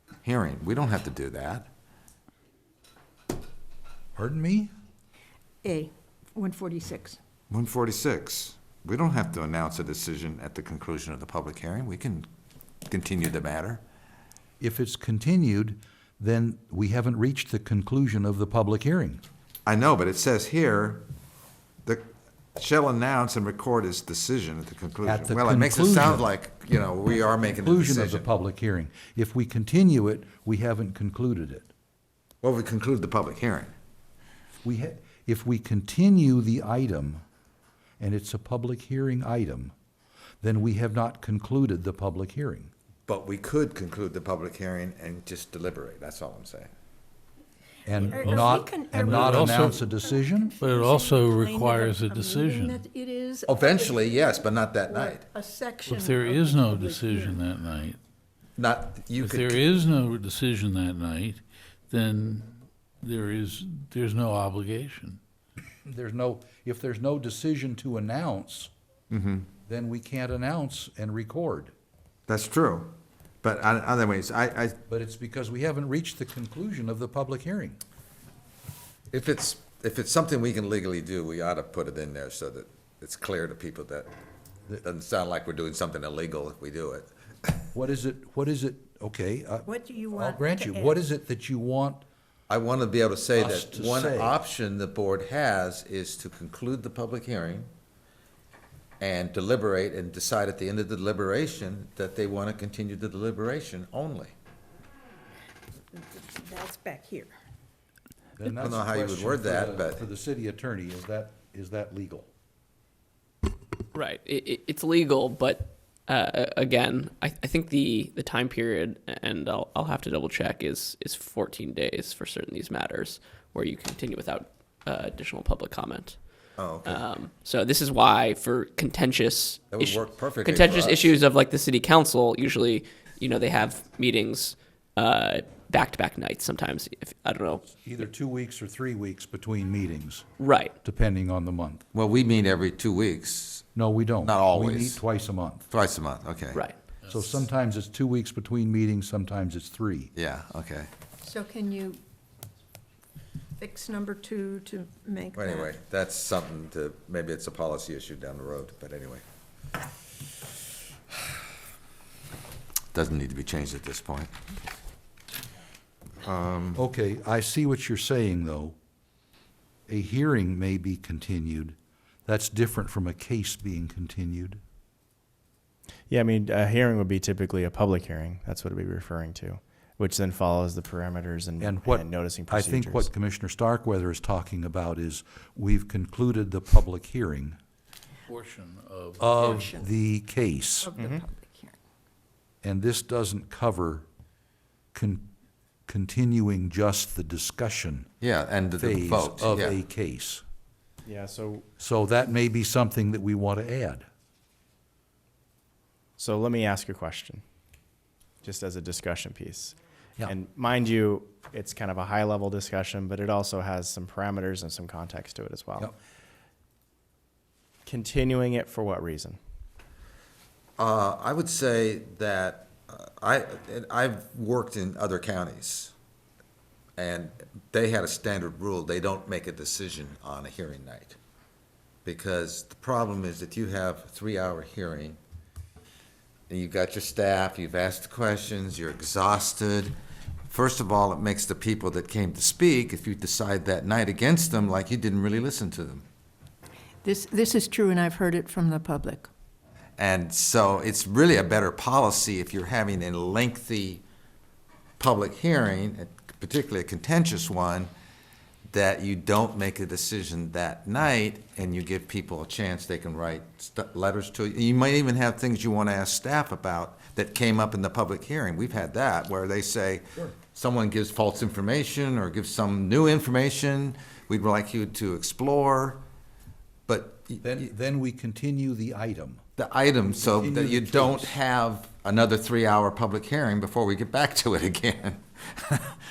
hearing. We don't have to do that. Pardon me? A, 146. One forty-six, we don't have to announce a decision at the conclusion of the public hearing. We can continue the matter. If it's continued, then we haven't reached the conclusion of the public hearing. I know, but it says here, the, shall announce and record his decision at the conclusion. At the Well, it makes it sound conclusion. like, you know, we are making a Conclusion of the decision. public hearing. If we continue it, we haven't concluded it. Well, we conclude the public hearing. We ha, if we continue the item, and it's a public hearing item, then we have not concluded the public hearing. But we could conclude the public hearing and just deliberate, that's all I'm saying. And Are- are we not, con- are and we- not Also- announce a decision? But it also requires a decision. It is. Eventually, yes, but not that night. A section. If there of is the no public hearing. decision that night, Not, you if there could, is no decision that night, then there is, there's no obligation. There's no, if there's no decision to announce, then we can't announce and record. that's true. But on- other ways, I, I, But it's because we haven't reached the conclusion of the public hearing. if it's, if it's something we can legally do, we ought to put it in there so that it's clear to people that it doesn't sound like we're doing something illegal if we do it. What is it, what is it, okay, uh, What do you I'll want? grant to you, add? what is it that you want? I want to be able to say Us that to one say. option the board has is to conclude the public hearing and deliberate and decide at the end of the deliberation that they want to continue the deliberation only. That's back here. Then I don't that's know the how you would question word for that, the- but- For the city attorney, is that, is that legal? Right. It, it, it's legal, but uh, again, I, I think the, the time period, and I'll, I'll have to double check, is, is 14 days for certain these matters where you continue without uh, additional public comment. Oh, okay. Um, so this is why for contentious That would work perfectly for contentious us. issues of like the city council, usually, you know, they have meetings uh, back-to-back nights sometimes. If I don't know. Either two weeks or three weeks between meetings, Right. depending on the month. Well, we meet every two weeks, No, we don't. Not We always. meet twice a month. twice a month, okay. Right. So sometimes it's two weeks between meetings, sometimes it's three. Yeah, okay. So can you fix number two to make Well, that? Anyway, that's something to, maybe it's a policy issue down the road, but anyway. Doesn't need to be changed at this point. Mm. Okay, I see what you're saying, though. A hearing may be continued. That's different from a case being continued. Yeah, I mean, a hearing would be typically a public hearing. That's what it'd be referring to, which then follows the parameters and, And what? noticing procedures. I think what Commissioner Starkweather is talking about is, we've concluded the public hearing Portion of, of the case, Of the public hearing. and this doesn't cover con- continuing just the discussion Yeah, and the- the phase vote, of yeah. a case. Yeah, so So that may be something that we want to add. so let me ask a question, just as a discussion piece. Yeah. And mind you, it's kind of a high level discussion, but it also has some parameters and some context to it as well. Yep. Continuing it for what reason? Uh, I would say that uh, I, and I've worked in other counties, and they had a standard rule, they don't make a decision on a hearing night. Because the problem is that you have a three-hour hearing, and you've got your staff, you've asked questions, you're exhausted. First of all, it makes the people that came to speak, if you decide that night against them, like you didn't really listen to them. This, this is true, and I've heard it from the public. And so it's really a better policy if you're having a lengthy public hearing, particularly a contentious one, that you don't make a decision that night and you give people a chance they can write st- letters to you. You might even have things you want to ask staff about that came up in the public hearing. We've had that where they say someone gives false information or gives some new information we'd like you to explore, but. y- Then, then we continue the item. the item so Continue that you the case. don't have another three-hour public hearing before we get back to it again.